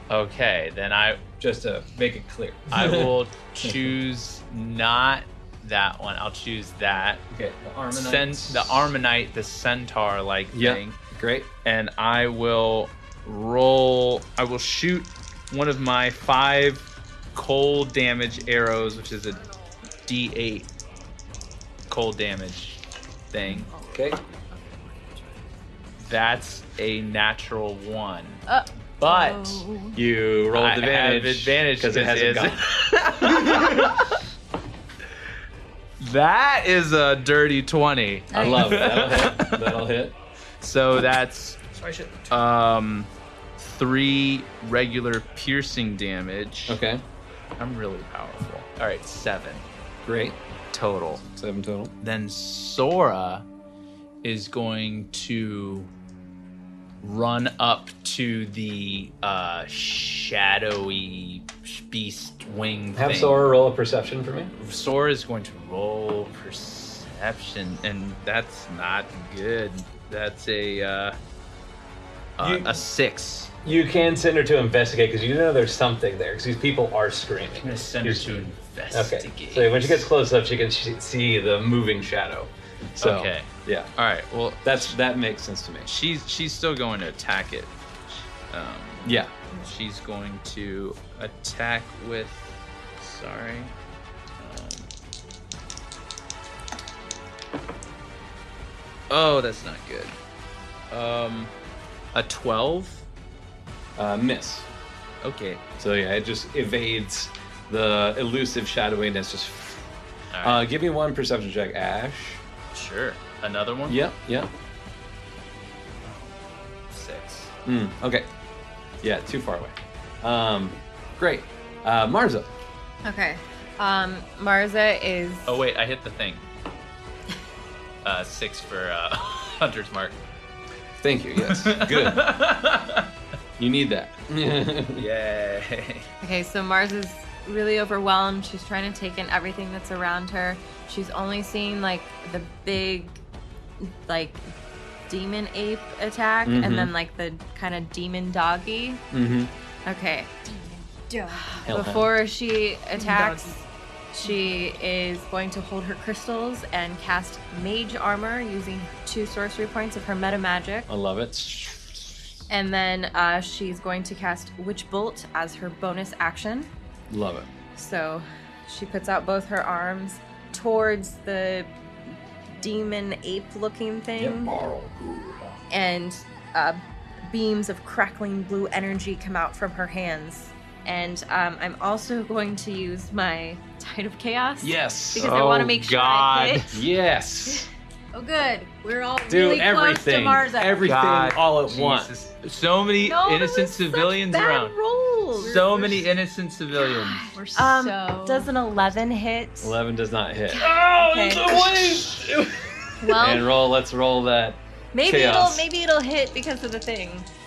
Okay, then I Just to make it clear. I will choose not that one. I'll choose that. okay. The Sen- the Armonite, the centaur like Yeah. thing. Great. And I will roll I will shoot one of my five cold damage arrows, which is a D eight cold damage thing. Okay. That's a natural one. Uh, But Oh. You roll I have advantage advantage because it hasn't because gone. that is a dirty twenty. I love it. That'll hit. That'll hit. So that's so I should. um three regular piercing damage. Okay. I'm really powerful. All right, seven Great. total. Seven total. Then Sora is going to run up to the uh, shadowy beast wing Have thing. Sora roll a perception for me. Sora is going to roll perception. Perception, and that's not good. That's a uh, uh, You- a six. You can send her to investigate because you know there's something there because these people are screaming. gonna send her to Okay. investigate. So when she gets close up, she can sh- see the moving shadow. So, Okay. Yeah. All right. Well, That's that makes sense to me. she's she's still going to attack it. Um, Yeah. she's going to attack with. Sorry. Um, oh, that's not good. Um, a twelve. Uh, miss. Okay. So yeah, it just evades the elusive shadowy and it's just. All right. Uh, give me one perception check, Ash. sure. Another one. Yep. Yep. Six. Mm, okay. Yeah. Too far away. Um, great. Uh, Marza. Okay. Um, Marza is. Oh wait, I hit the thing. Uh, six for uh, Hunter's Mark. Thank you. Yes. Good. you need that. Yay. Okay, so Mars is really overwhelmed. She's trying to take in everything that's around her. She's only seeing like the big, like, demon ape attack, Mhm. and then like the kind of demon doggy. hmm Okay, Duh. before she attacks, she is going to hold her crystals and cast mage armor using two sorcery points of her meta magic. I love it. And then uh, she's going to cast Witch Bolt as her bonus action. Love it. So she puts out both her arms towards the demon ape looking thing. And uh, beams of crackling blue energy come out from her hands. And um, I'm also going to use my Tide of Chaos. Yes. Because I want to make sure I Oh, God. hit. Yes. Oh, good. We're all Do really everything. close to Marza. Everything God, all at Jesus. once. So many No, there innocent was such civilians bad around. rolls. So many innocent civilians. We're Um, so. Does an 11 hit? 11 does not hit. Okay. Well, And roll, let's roll that. Maybe Chaos. it'll maybe it'll hit because of the thing.